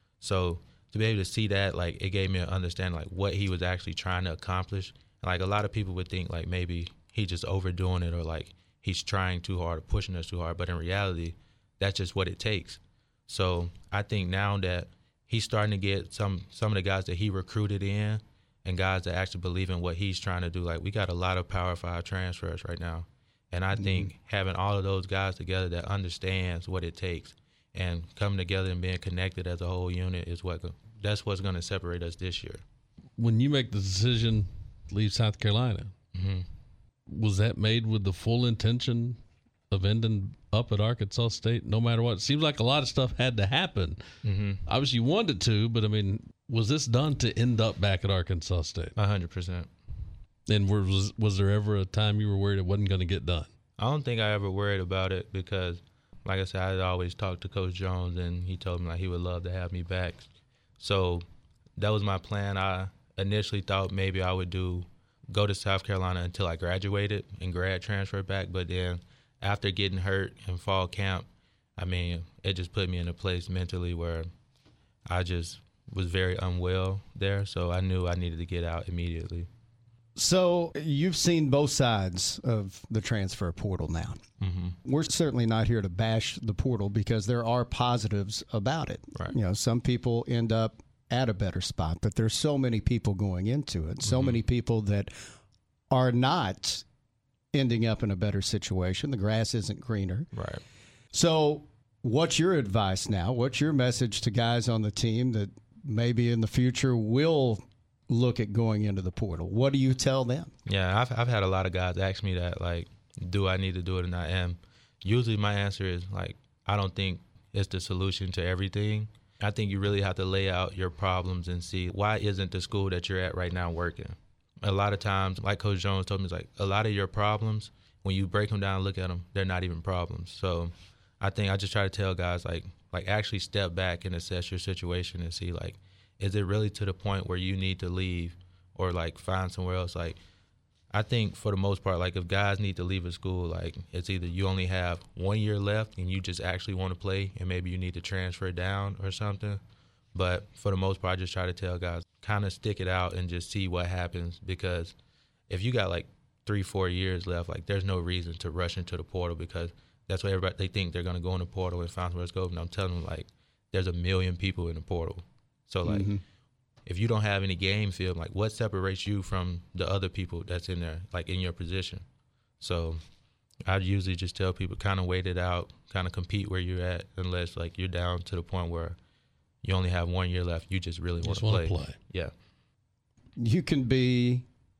So to be able to see that, like it gave me an understanding like what he was actually trying to accomplish. And, like a lot of people would think like maybe he's just overdoing it or like he's trying too hard or pushing us too hard, but in reality, that's just what it takes. So I think now that he's starting to get some some of the guys that he recruited in and guys that actually believe in what he's trying to do. Like we got a lot of power five transfers right now. And I mm-hmm. think having all of those guys together that understands what it takes and coming together and being connected as a whole unit is what that's what's going to separate us this year. When you make the decision to leave South Carolina, mm-hmm. was that made with the full intention of ending up at Arkansas State, no matter what? It seems like a lot of stuff had to happen. Mm-hmm. Obviously, you wanted to, but I mean, was this done to end up back at Arkansas State? A hundred percent. And was was there ever a time you were worried it wasn't going to get done? I don't think I ever worried about it because, like I said, I always talked to Coach Jones, and he told me like he would love to have me back. So that was my plan. I initially thought maybe I would do go to South Carolina until I graduated and grad transfer back, but then after getting hurt in fall camp, I mean, it just put me in a place mentally where I just was very unwell there, so I knew I needed to get out immediately. So you've seen both sides of the transfer portal now. Mm-hmm. We're certainly not here to bash the portal because there are positives about it. Right. You know, some people end up at a better spot, but there's so many people going into it. So mm-hmm. many people that are not ending up in a better situation. The grass isn't greener. Right. So, what's your advice now? What's your message to guys on the team that maybe in the future will look at going into the portal? What do you tell them? Yeah, I've I've had a lot of guys ask me that, like, do I need to do it or not? And usually my answer is like, I don't think it's the solution to everything. I think you really have to lay out your problems and see why isn't the school that you're at right now working. A lot of times, like Coach Jones told me, it's like a lot of your problems when you break them down look at them, they're not even problems. So I think I just try to tell guys like like actually step back and assess your situation and see like is it really to the point where you need to leave or like find somewhere else like I think for the most part, like if guys need to leave a school, like it's either you only have one year left and you just actually want to play, and maybe you need to transfer down or something. But for the most part, I just try to tell guys kind of stick it out and just see what happens because if you got like three, four years left, like there's no reason to rush into the portal because that's what everybody they think they're gonna go in the portal and find somewhere to go. And I'm telling them like there's a million people in the portal, so like. Mm-hmm if you don't have any game film, like what separates you from the other people that's in there, like in your position? So I usually just tell people kind of wait it out, kind of compete where you're at, unless like you're down to the point where you only have one year left. You just really want to play. play. Yeah. You can be